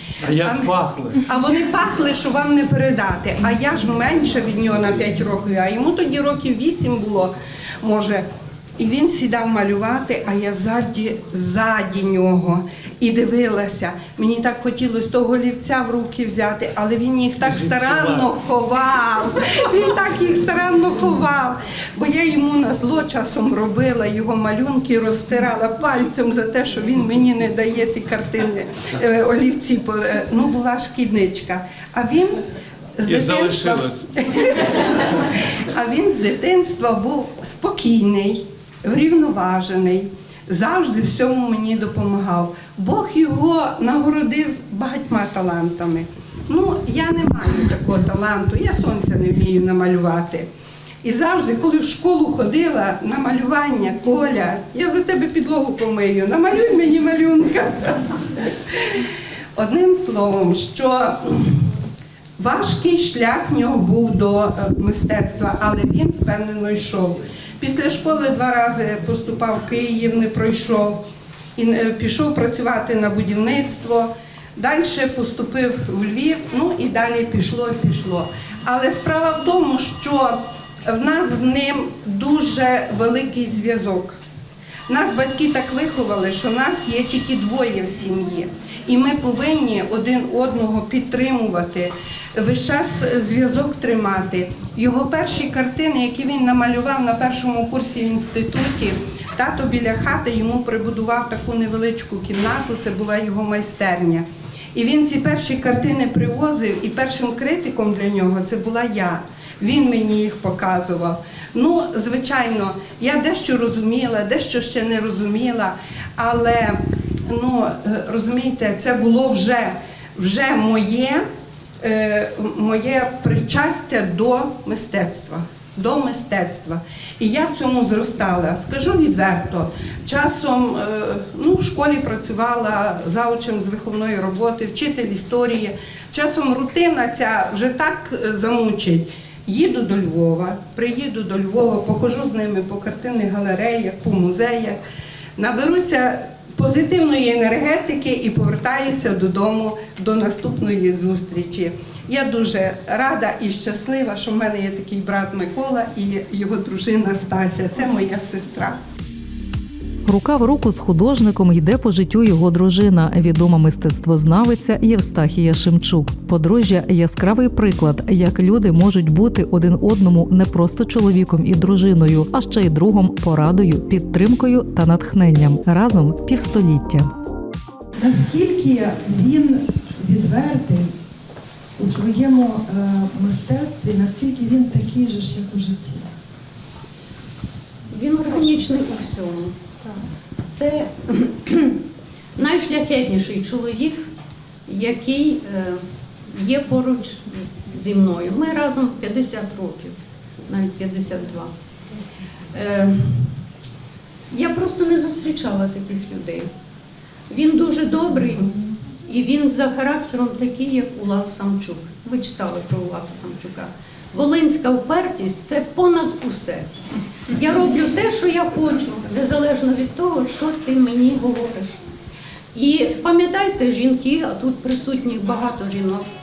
А як пахли? А вони пахли, що вам не передати. А я ж менше від нього на 5 років, а йому тоді років 8 було, може. І він сідав малювати, а я ззаді, ззаді нього. І дивилася. Мені так хотілося того олівця в руки взяти, але він їх так старанно ховав. Він так їх старанно ховав. Бо я йому на зло часом робила його малюнки, розтирала пальцем за те, що він мені не дає ті картини, е, олівці. е, Ну, була шкідничка. А він з дитинства, а він з дитинства був спокійний, врівноважений, завжди всьому мені допомагав. Бог його нагородив багатьма талантами. Ну, я не маю такого таланту, я сонця не вмію намалювати. І завжди, коли в школу ходила на малювання, Коля, я за тебе підлогу помию, намалюй мені малюнка. Одним словом, що Важкий шлях в нього був до е, мистецтва, але він впевнено йшов. Після школи два рази поступав в Київ, не пройшов і е, пішов працювати на будівництво. Далі поступив в Львів, ну і далі пішло пішло. Але справа в тому, що в нас з ним дуже великий зв'язок. Нас батьки так виховали, що нас є тільки двоє в сім'ї. І ми повинні один одного підтримувати, весь час зв'язок тримати. Його перші картини, які він намалював на першому курсі в інституті, тато біля хати йому прибудував таку невеличку кімнату, це була його майстерня. І він ці перші картини привозив, і першим критиком для нього це була я. Він мені їх показував. Ну, звичайно, я дещо розуміла, дещо ще не розуміла, але ну, е, розумієте, це було вже, вже моє, е, моє причастя до мистецтва. До мистецтва. І я в цьому зростала. Скажу відверто, часом е, ну, в школі працювала заучем з виховної роботи, вчитель історії. Часом рутина ця вже так е, замучить. Їду до Львова, приїду до Львова, покажу з ними по картинних галереях, по музеях, наберуся позитивної енергетики і повертаюся додому до наступної зустрічі. Я дуже рада і щаслива, що в мене є такий брат Микола і його дружина Стася. Це моя сестра. Рука в руку з художником йде по життю його дружина, відома мистецтвознавиця Євстахія Шемчук. Подружжя яскравий приклад, як люди можуть бути один одному не просто чоловіком і дружиною, а ще й другом, порадою, підтримкою та натхненням разом півстоліття. наскільки він відвертий у своєму е, мистецтві, наскільки він такий же ж, як у житті. Він органічний у всьому. Це найшляхетніший чоловік, який е, є поруч зі мною. Ми разом 50 років, навіть 52. Е, Я просто не зустрічала таких людей. Він дуже добрий, і він за характером такий, як Улас Самчук. Ви читали про Уласа Самчука. Волинська впертість це понад усе. Я роблю те, що я хочу, незалежно від того, що ти мені говориш. І пам'ятайте, жінки, а тут присутні багато жінок,